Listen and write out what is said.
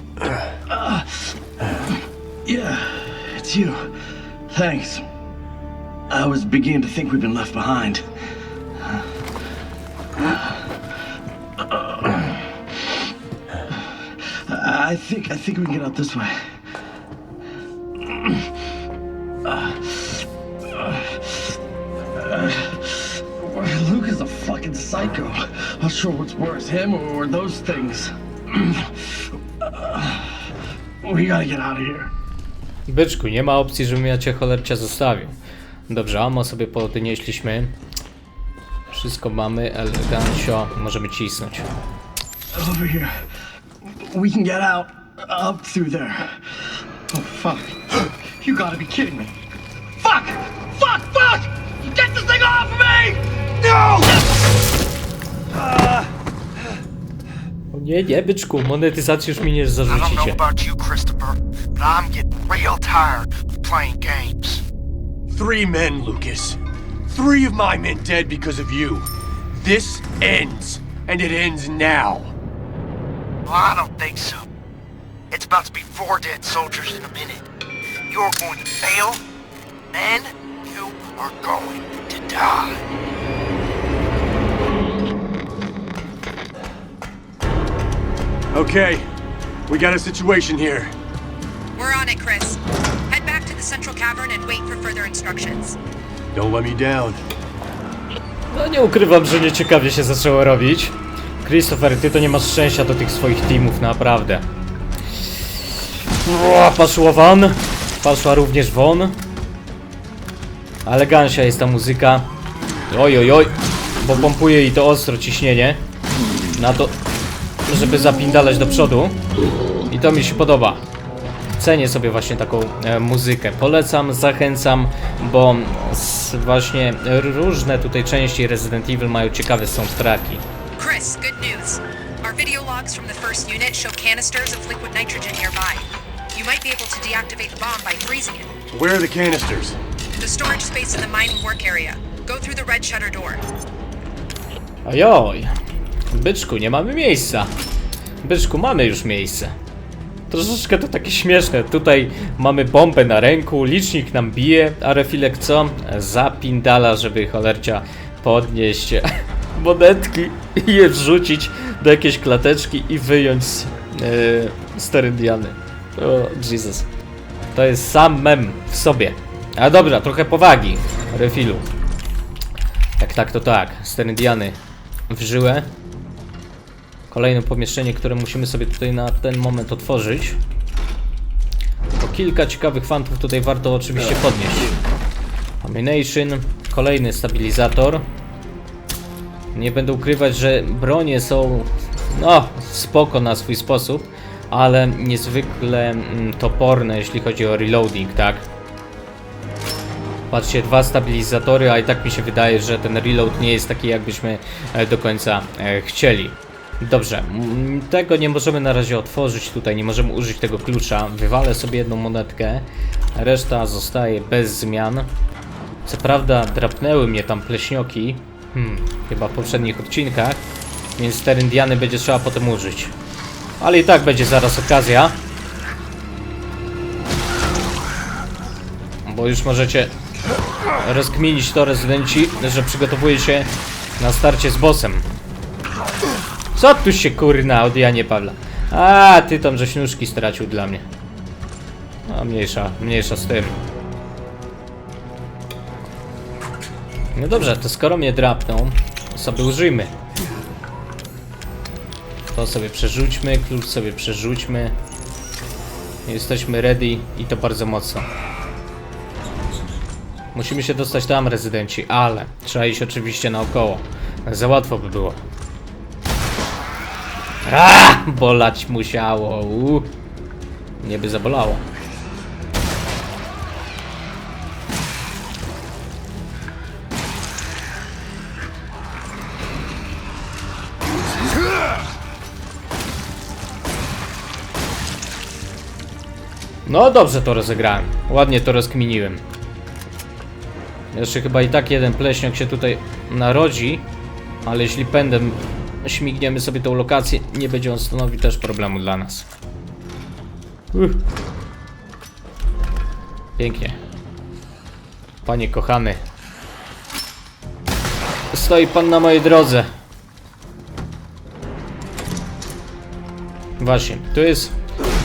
Yeah, it's you. Thanks. I was beginning to think we'd been left behind. I think I think we can get out this way. Sure what's worse, him or those things. We gotta get out of here. Byczku, nie ma opcji, żebym ja cię cholercia zostawił. Dobrze, amo sobie podnieśliśmy. Wszystko mamy, elegancio, możemy cisnąć. Over here. We can get out. Up through there. Oh, fuck. You gotta be kidding me. Fuck! Fuck! Fuck! Get this thing off of me! No! O nie, nie, byczku, monetyzacji już mi nie I don't know zarzucicie. about you, Christopher, but I'm getting real tired of playing games. Three men, Lucas. Three of my men dead because of you. This ends, and it ends now. Well, I don't think so. It's about to be four dead soldiers in a minute. You're going to fail, and you are going to die. Okay, we got a situation here. We're on it, Chris. Head back to the central cavern and wait for further instructions. Don't let me down. No nie ukrywam, że nieciekawie się zaczęło robić. Christopher, ty to nie masz szczęścia do tych swoich teamów, naprawdę. O, poszło won. Poszła również won. Elegancja jest ta muzyka. Oj, oj, oj. Bo pompuje i to ostro ciśnienie. Na to, żeby zapindalać do przodu. I to mi się podoba. Cenię sobie właśnie taką e, muzykę. Polecam, zachęcam, bo właśnie różne tutaj części Resident Evil mają ciekawe soundtracki. Chris, good news. Our Video logs from the first unit show canisters of liquid nitrogen nearby. You might be able to deactivate the bomb by freezing it. Where are the canisters? The storage space in the mining work area. Go through the red shutter door. Ojoj. Byczku, nie mamy miejsca. Byczku, mamy już miejsce. Troszeczkę to takie śmieszne. Tutaj mamy bombę na ręku, licznik nam bije, a refilek co? Zapindala, żeby cholercia podnieść monetki i je wrzucić do jakiejś klateczki i wyjąć yy, sterydiany. O, Jesus. To jest sam mem w sobie. A dobra, trochę powagi refilu. Jak tak, to tak. Sterydiany w żyłę. Kolejne pomieszczenie, które musimy sobie tutaj na ten moment otworzyć. Bo kilka ciekawych fantów tutaj warto oczywiście podnieść. Amination, kolejny stabilizator. Nie będę ukrywać, że bronie są no spoko na swój sposób, ale niezwykle mm, toporne jeśli chodzi o reloading, tak? Patrzcie, dwa stabilizatory, a i tak mi się wydaje, że ten reload nie jest taki jakbyśmy e, do końca e, chcieli. Dobrze, tego nie możemy na razie otworzyć tutaj, nie możemy użyć tego klucza. Wywalę sobie jedną monetkę, reszta zostaje bez zmian. Co prawda drapnęły mnie tam pleśnioki, hmm, chyba w poprzednich odcinkach, więc te Indiany będzie trzeba potem użyć. Ale i tak będzie zaraz okazja. Bo już możecie rozkminić to rezydenci, że przygotowuje się na starcie z bossem. Co tu się kurna od Janie Pawla? A, ty tam żeś nóżki stracił dla mnie. A mniejsza, mniejsza z tym. No dobrze, to skoro mnie drapną, to sobie użyjmy. To sobie przerzućmy, klucz sobie przerzućmy. Jesteśmy ready i to bardzo mocno. Musimy się dostać tam, rezydenci, ale trzeba iść oczywiście naokoło. Za łatwo by było. A, bolać musiało. Nie by zabolało. No dobrze to rozegrałem. Ładnie to rozkminiłem. Jeszcze chyba i tak jeden pleśniok się tutaj narodzi, ale jeśli pędem śmigniemy sobie tą lokację, nie będzie on stanowił też problemu dla nas. Uff. Pięknie. Panie kochany. Stoi pan na mojej drodze. Właśnie, tu jest